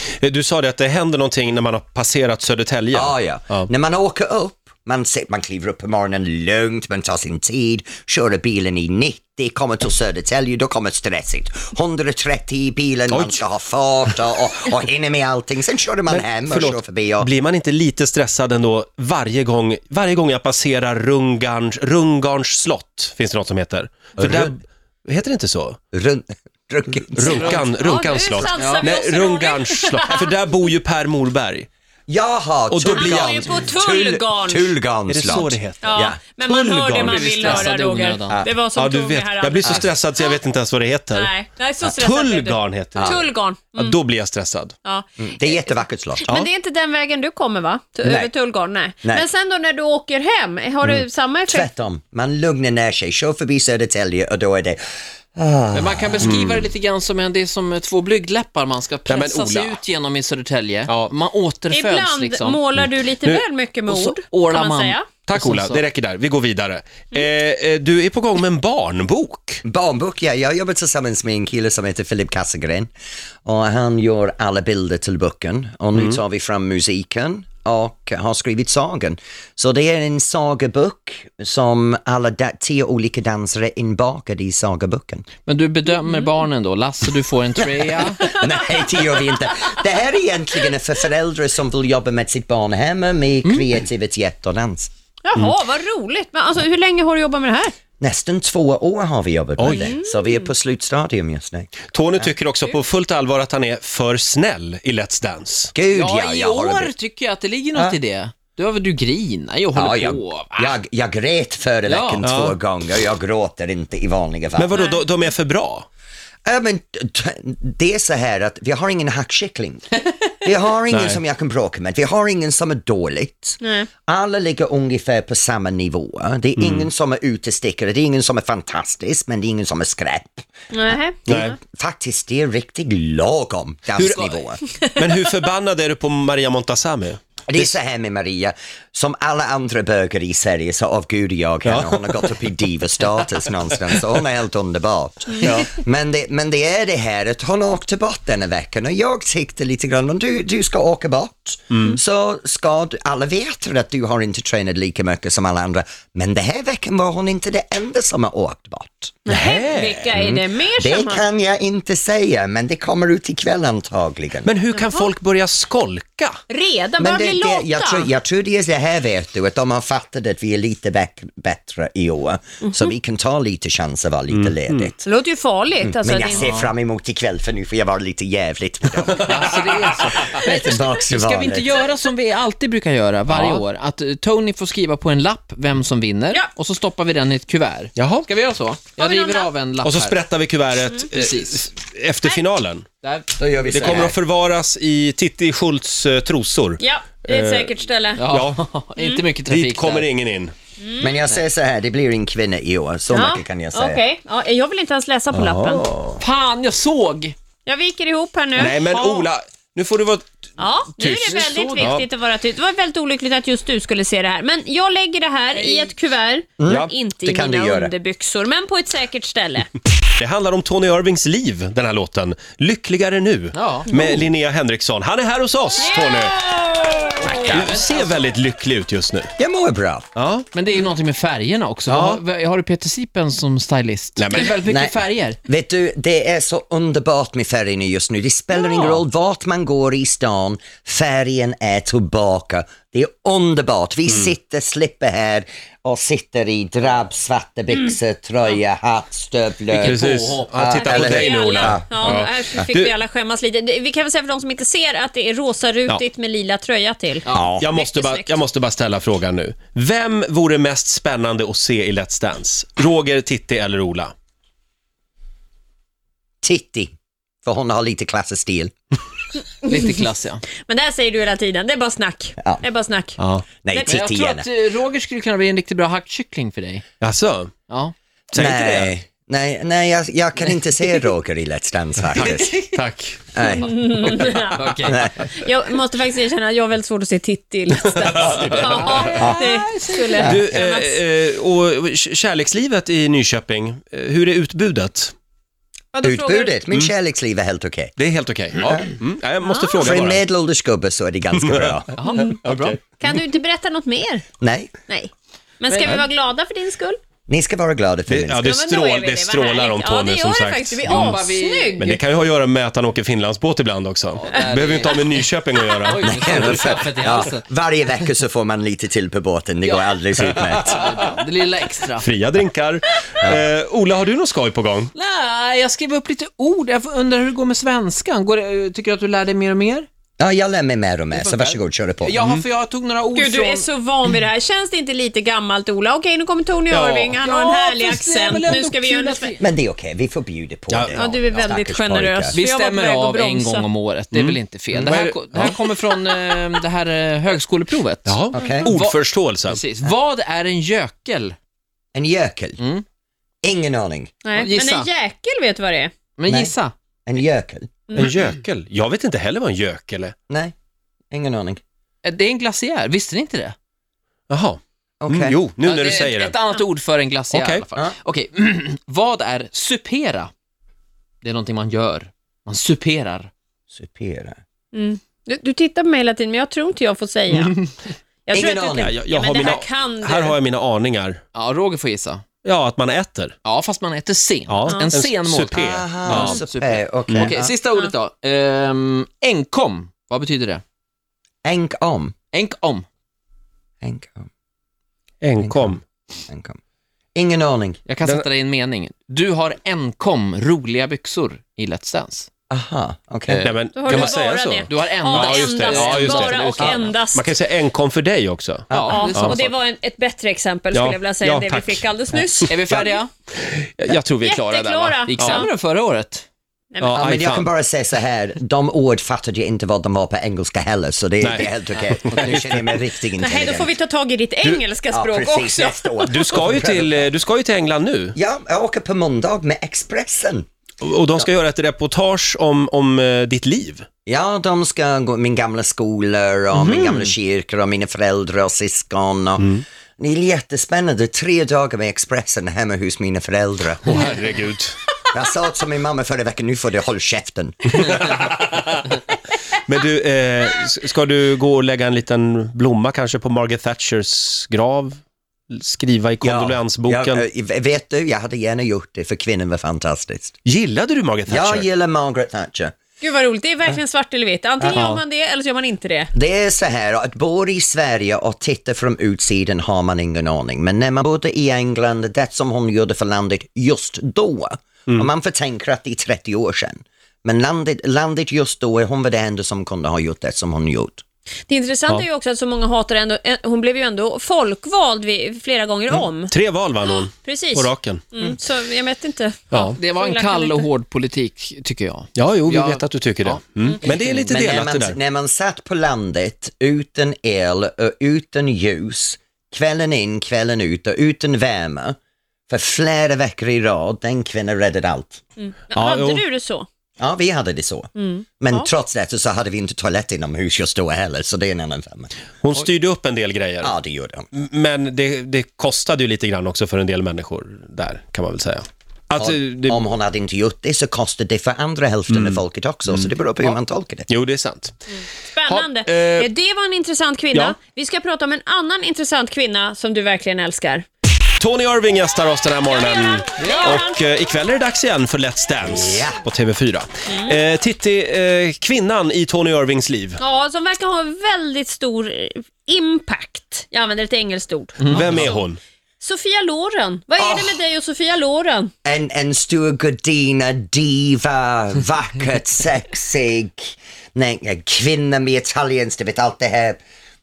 Eh, Du sa det att det händer någonting när man har passerat Södertälje. Ja, ja. När man åker upp, man, ser, man kliver upp på morgonen lugnt, man tar sin tid, kör bilen i 90, kommer till Södertälje, då kommer stressigt. 130 i bilen, man ska ha fart och, och, och hinner med allting. Sen kör man hem och kör förbi. Och, blir man inte lite stressad ändå varje gång, varje gång jag passerar Rungarns, Rungarns slott, finns det något som heter? För där, heter det inte så? run, run, Runkan, Runkarns Ja, nu slott. chansar vi Nej, oss, Roger. Rungarns slott. För där bor ju Per Morberg. Jaha, Och då blir jag- Tullgarn. Han är på Tullgarn. Tull- Tullgarn Är det så slott. det heter? Ja, Ja. men man hör det Tullgarn. man Jag blir vill höra, stressad i Roger. onödan. Det var som Ja, du Tony vet. här Jag blir så alldeles. stressad så jag vet inte ens vad det heter. Nej, nej, så stressad blev du. Tullgarn heter det. Tullgarn. Ja, då blir jag stressad. Ja. Mm, Det är ett jättevackert slott. Men det är inte den vägen du kommer va? Tu- Nej. Över Tullgarn? Nej. Nej. Men sen då när du åker hem, har Mm. du samma effekt? Tvärtom, man lugnar ner sig, kör förbi Södertälje och då är det Men man kan beskriva det lite grann som en, det är som två blygdläppar man ska men pressa sig Ola. ut genom i Södertälje. Man återföds Ibland liksom. målar du lite väl mycket med och så ord, ålar kan man man. säga. Tack Och sen Ola, Alltså så- det räcker där. Vi går vidare. Mm. Eh, eh, du är på gång med en barnbok. Barnbok, ja. Jag jobbar tillsammans med en kille som heter Filip Kassegren och han gör alla bilder till boken och Mm. nu tar vi fram musiken och har skrivit sagan. Så det är en sagabok som alla da- tio olika dansare inbakade i sagaboken. Men du Mm. bedömer barnen då. Lasse, du får en trea. Nej, det gör vi inte. Det här är egentligen för föräldrar som vill jobba med sitt barn hemma med Mm. kreativitet och dans. Jaha, Mm. vad roligt. Men alltså, hur länge har du jobbat med det här? Nästan två år har vi jobbat med det, så vi är på slutstadium just nu. Tony tycker också Mm. på fullt allvar att han är för snäll i Let's Dance. Gud ja, ja, i jag har år tycker jag att det ligger något i det. Du, du grinar ju och håller Ja, jag, på. va? jag, jag grät före Ja. veckan två gånger, jag gråter inte i vanliga fall. Men vadå, de, de är för bra? Ja, men t- det är så här att vi har ingen hackkyckling. Vi har ingen Nej. som jag kan bråka med, vi har ingen som är dåligt. Nej. Alla ligger ungefär på samma nivå. Det Mm. är ingen som är utestickare, det är ingen som är fantastisk, men det är ingen som är skräp. Nej. Nej. Faktiskt, det är riktigt lagom dansnivå. Men hur förbannad är du på Maria Montazami? Det är så här med Maria, som alla andra bögar i Sverige så avgudar jag henne. Hon har gått upp i diva-status någonstans så hon är helt underbart. Men, det, men det är det här att hon åkte bort denna veckan och jag tyckte lite grann om du, du ska åka bort Mm. så ska du, alla veta att du har inte tränat lika mycket som alla andra. Men den här veckan var hon inte det enda som har åkt bort. Nej, vilka är det mer Det som har... kan jag inte säga men det kommer ut ikväll antagligen. Men hur kan folk börja skolka? Redan Men det, börjar bli lata. det, jag, tror, jag tror det är så här vet du, att de har fattat att vi är lite bäck, bättre i år, så Mhm. vi kan ta lite chanser och vara lite ledigt. Det låter ju farligt. Alltså, Mm. Men det jag är- ser fram emot ikväll för nu får jag vara lite jävligt med dem. Alltså, det är så. Lite tillbaks till Ska vi inte valet. göra som vi alltid brukar göra varje Ja. år? Att eh, Tony får skriva på en lapp vem som vinner Ja. och så stoppar vi den i ett kuvert. Jaha. Ska vi göra så? Jag vi någon river lapp? av en lapp Och så här. sprättar vi kuvertet Mm. eh, precis. efter finalen. Där. Då gör vi Det så kommer här. att förvaras i Titti Schultz eh, trosor. Ja, det är Eh, ett säkert ställe. Ja, inte mycket trafik Mm. Dit kommer där. ingen in. Men jag säger så här, det blir en kvinna i år, så mycket kan jag säga. okej. Ja, jag vill inte ens läsa på lappen. Fan, jag såg! Jag viker ihop här nu. Nej men Ola, nu får du vara... Ja, nu är Tyst. det väldigt Ja. viktigt att vara tyst. Det var väldigt olyckligt att just du skulle se det här. Men jag lägger det här i ett kuvert, Ja, inte Mm. det i kan mina du göra. underbyxor, men på ett säkert ställe. Det handlar om Tony Irvings liv, den här låten. Lyckligare nu, Ja. med Linnea Henriksson. Han är här hos oss, Tony. Du ser väldigt lycklig ut just nu. Jag mår bra. Ja. Men det är ju någonting med färgerna också. Har, har du Peter Sipen som stylist? Nej, men- Det är väldigt mycket Nej. färger. Vet du, det är så underbart med färgerna just nu. Det spelar ingen roll vart man går i stan, färgen är tillbaka. Det är underbart. Vi sitter, slipper här och sitter i drabb, svarta byxor, tröja, hatt, stövlar. Precis. påhopp. Jag tittar på Eller dig hur, nu, Ola. Ja, Ja. här fick Du- vi alla skämmas lite. Det- Vi kan väl säga för de som inte ser att det är rosarutigt med lila tröja till. Ja. Jag måste, Mycket bara, snyggt. jag måste bara ställa frågan nu. Vem vore mest spännande att se i Let's Dance? Roger, Titti eller Ola? Titti, för hon har lite klass och stil. Lite klassiga. Men det här säger du hela tiden, det är bara snack. Ja. Det är bara snack. Ja. Nej, Men jag Titti tror gärna. att eh, Roger skulle kunna bli en riktigt bra hackkyckling för dig. Alltså, Ja. säg inte det. Nej, nej, nej jag, jag kan inte se Roger i Let's Dance faktiskt. Tack. nej. Okej. Jag måste faktiskt erkänna att jag har väldigt svårt att se Titti i Let's Dance. Ja, det skulle Du, kännas. eh, eh, och k- kärlekslivet i Nyköping, eh, hur är utbudet? Ja, då frågar du- Utbudet, min kärleksliv är helt okej. Det är helt okej. Ja. Mm. ja, Jag måste För fråga en bara. medelålders gubbe så är det ganska bra. Ja, bra. Kan du inte berätta något mer? Nej. Nej. Men ska vi vara glada för din skull? Ni ska vara glada för Det, min ja, skull. det, men då är strål, vi det vad strålar härligt. om Tony Ja, det gör som det sagt. faktiskt. Vi Mm. är assnygg. Men det kan ju ha att göra med att han åker finlandsbåt ibland också. Det behöver ju inte ha med Nyköping att göra. Oj, nu kommer det kaffet i Ja, halsen. varje vecka så får man lite till på båten, det går alldeles utmärkt. Det lilla extra. Fria drinkar. Eh, Ola, har du något skoj på gång? Nej, jag skrev upp lite ord. Jag undrar hur det går med svenskan. Går det, eh, tycker du att du lär dig mer och mer? Mm. Ja, jag lär mig mer och mer, så varsågod, kör på. Mm. Ja, för jag tog några ord Gud, du från... är så van vid det här. Känns det inte lite gammalt, Ola? Okej, nu kommer Tony Ja. Irving. Han har en Ja, härlig fast det är accent. väl ändå Nu ska vi göra kul något... att vi- Men det är okej, vi får bjuda på Ja, det. ja, du är väldigt Stackars pojkar. generös. Vi Jag var på stämmer väg att av en bromsa. gång om året, det är väl inte fel. Mm. Det Vad är här, det- ko- det här kommer från eh, det här eh, högskoleprovet. Mm. Okej. Mm. Ordförståelse. Precis. Vad är en gökel? En gökel? Ingen aning. Nej, Gissa. men en jäkel vet vad det är. Men Nej. gissa. En gökel? En gökel. Jag vet inte heller vad en gökel är. Nej, ingen aning. Det är en glaciär, visste ni inte det? Jaha. Okej. Mm, jo, nu Ja, när du det är säger ett, ett det. annat ord för en glaciär Okej. i alla fall. Okej, vad är supera? Det är någonting man gör. Man superar. Supera. Du, du tittar på mig hela tiden, men jag tror inte jag får säga. Jag tror Ingen att du aning. Mm. Ja, jag, kan... Ja, jag men har det mina, här kan du. här har jag mina aningar. Ja, Roger får gissa. Ja, att man äter. Ja, fast man äter sent. Ja. En sen måltid. supé. Aha, Ja, supé, super. Ah, okej. Okej, sista ordet då. Ehm, enkom. Vad betyder det? Enk om. Enkom. Enk om. Enkom. Enk om. Ingen aning. Jag kan Den- sätta dig i en mening. Du har enkom roliga byxor i Let's Dance. Aha, okej. Nej, men, Då har kan du man säga bara så? det. Du har Ja, endast. Ja, just det. endast, Ja, just det. bara och Ja. endast. Man kan ju säga enkom för dig också. Ja, Ja, det är samma och det sak. var en, ett bättre exempel Ja, skulle jag vilja säga ja, än det tack. vi fick alldeles nyss. Är vi färdiga? Jag, jag tror vi är klara där va? Jätteklara. Det gick Ja. sämre än förra året. Nej, men- Ja, Ja, aj, men jag fan. kan bara säga så här, de ord fattade jag inte vad de var på engelska heller, så det, det Nej. är helt okej. Nu känner jag mig riktigt Nej, intelligent. då får vi ta tag i ditt engelska ja, språk precis, också. Nästa år. Du ska ju till, eh, du ska ju till England nu. Ja, jag åker på måndag med Expressen. Och och de ska göra ett reportage om, om eh, ditt liv. Ja, de ska gå min gamla skola och Mhm. min gamla kyrka och mina föräldrar och syskon. Och Mm. Det är jättespännande, tre dagar med Expressen hemma hos mina föräldrar. Åh herregud. Jag sa till min mamma förra veckan, nu får du hålla käften. Men du, eh, s- ska du gå och lägga en liten blomma kanske på Margaret Thatchers grav? Skriva i kondoleansboken? Ja, eh, vet du, jag hade gärna gjort det för kvinnan var fantastisk. Gillade du Margaret Thatcher? Jag gillar Margaret Thatcher. Gud vad roligt, det är verkligen svart eller vitt. Antingen gör man det eller så gör man inte det. Det är så här, att bo i Sverige och titta från utsidan har man ingen aning. Men när man bodde i England, det som hon gjorde för landet just då, Mm. och man förtänker att det är 30 år sedan, men landet, landet just då, hon var det enda som kunde ha gjort det som hon gjort. Det intressanta är ju också att så många hatar ändå, eh, hon blev ju ändå folkvald vid, flera gånger Mm. om. Tre val vann hon, Precis. på raken. Mm, så jag vet inte. Ja. Det var en Fåglar kan kall och lite. hård politik, tycker jag. Ja, jo, vi Ja. vet att du tycker det. Ja. Mm. Men det är lite Men när delat det man, där. när man satt på landet utan el och utan ljus, kvällen in, kvällen ut och utan värme, för flera veckor i rad, den kvinnan räddade allt. Men hade jo. du det så? Ja, vi hade det så. Men trots det så hade vi inte toalett inomhus just då heller, så det är en annan femma. Hon styrde upp en del grejer. Ja, det gjorde de. Men det, det kostade ju lite grann också för en del människor där, kan man väl säga. Att, eh, det, Mm. Om hon hade inte gjort det så kostade det för andra hälften av folket också, så det beror på hur man tolkar det. jo, det är sant. Spännande. Ha, eh. Eh, Det var en intressant kvinna. Ja. Vi ska prata om en annan intressant kvinna som du verkligen älskar. Tony Irving gästar oss den här morgonen. Ja. Och eh, ikväll är det dags igen för Let's Dance Ja. på TV4. Eh, Titti, eh, kvinnan i Tony Irvings liv, Ja, som verkar ha en väldigt stor eh, impact. Jag använder ett engelskt ord. vem är hon? Sofia Loren. Vad är det med dig och Sofia Loren? En, en stor gudinna, diva, vackert, sexig, nej, en kvinna med italienskt, du vet allt det här.